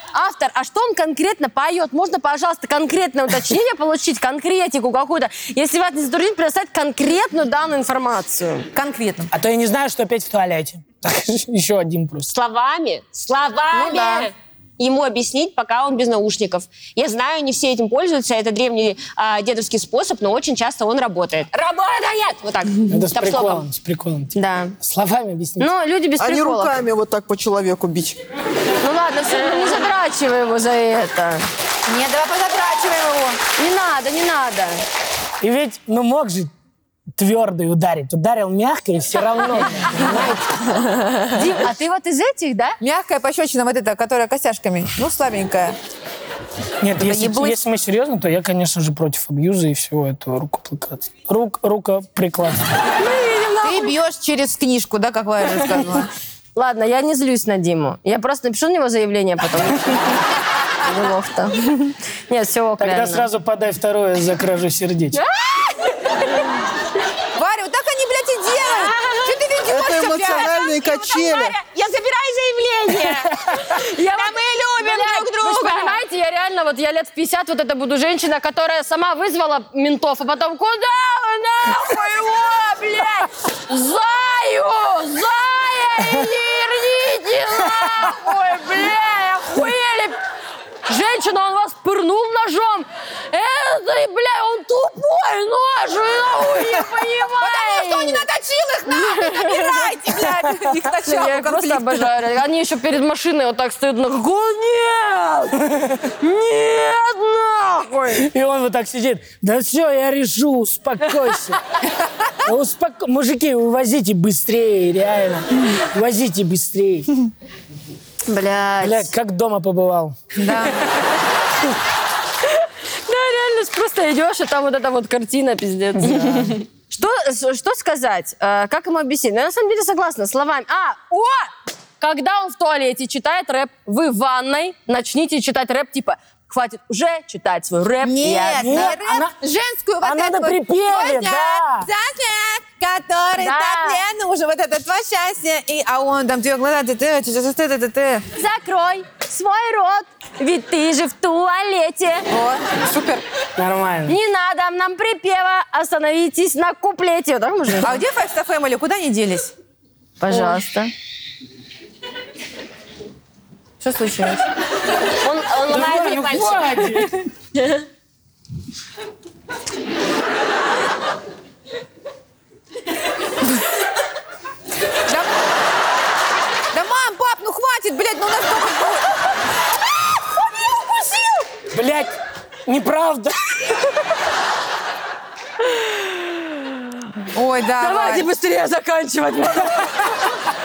Автор, а что он конкретно поет? Можно, пожалуйста, конкретное уточнение получить, конкретику какую-то? Если вас не затруднит, предоставить конкретную данную информацию. Конкретно. А то я не знаю, что петь в туалете. Еще один плюс. Словами, словами. Ну да. Ему объяснить, пока он без наушников. Я знаю, не все этим пользуются, это древний а, дедовский способ, но очень часто он работает. Работает! Вот так. Это с Топстоком. приколом, с приколом. типа. Да. Словами объяснить. Ну, люди без А не приколов. руками вот так по человеку бить. Ну ладно, все, не затрачивай его за это. Нет, давай позатрачиваем его. Не надо, не надо. И ведь, ну мог же твердый ударить. Ударил мягко и все равно. Дим, а ты вот из этих, да? Мягкая пощечина вот эта, которая костяшками. Ну, слабенькая. Нет, если, не будь. если мы серьезно, то я, конечно же, против абьюза и всего этого рукоплыкаться. Рук, рукоприкладство. Ты бьешь через книжку, да, как Варя рассказывала? Ладно, я не злюсь на Диму. Я просто напишу на него заявление а потом. Делов-то. Нет, все ок, Тогда реально. сразу подай второе, закражу сердечко. Варя, вот так они, блядь, и делают. Что ты ведешься, Это эмоциональные качели. Варя, я забираю заявление. Я Да вот- мы любим Блядь, друг Вы ж друга. понимаете, я реально, вот я лет в 50 вот это буду женщина, которая сама вызвала ментов, а потом куда вы нахуй его, блядь? Заю! Зая, иди, верните нахуй, блядь, охуели! Женщина, он вас пырнул ножом. Это, бля, он тупой нож, вы нахуй не понимаете. Что не наточил их, нахуй, набирайте, блядь. Их Я начало их просто конфликта. обожаю. реально. Они еще перед машиной вот так стоят на Нет! Нет, нахуй! И он вот так сидит. Да все, я решу, успокойся. Да успоко- Мужики, увозите быстрее, реально. Возите быстрее. Блядь. Бля, как дома побывал. Да, реально, просто идешь, и там вот эта вот картина, пиздец. Что, что сказать? Э, Как ему объяснить? Ну, я на самом деле согласна, словами. А, о! Когда он в туалете читает рэп, вы в ванной начните читать рэп, типа, хватит уже читать свой рэп. я Нет, не Нет, рэп, она- женскую вот а эту надо вот припевы, «Твой да. знак, знак, который Да. так мне нужен, вот это твое счастье, и, а он там тебе глаза, ты, ты, ты, ты, ты, ты, ты. Закрой свой рот, ведь ты же в туалете. Вот, супер. Нормально. Не надо нам припева, остановитесь на куплете. Вот так можно? А где Five Star Family? Куда они делись? Пожалуйста. Что случилось? Он, он ломает ну мне пальцы. Да, да, мам, пап, ну хватит, блядь, ну у нас дома... Блять, Неправда. Ой, да. Давайте Варь. быстрее заканчивать.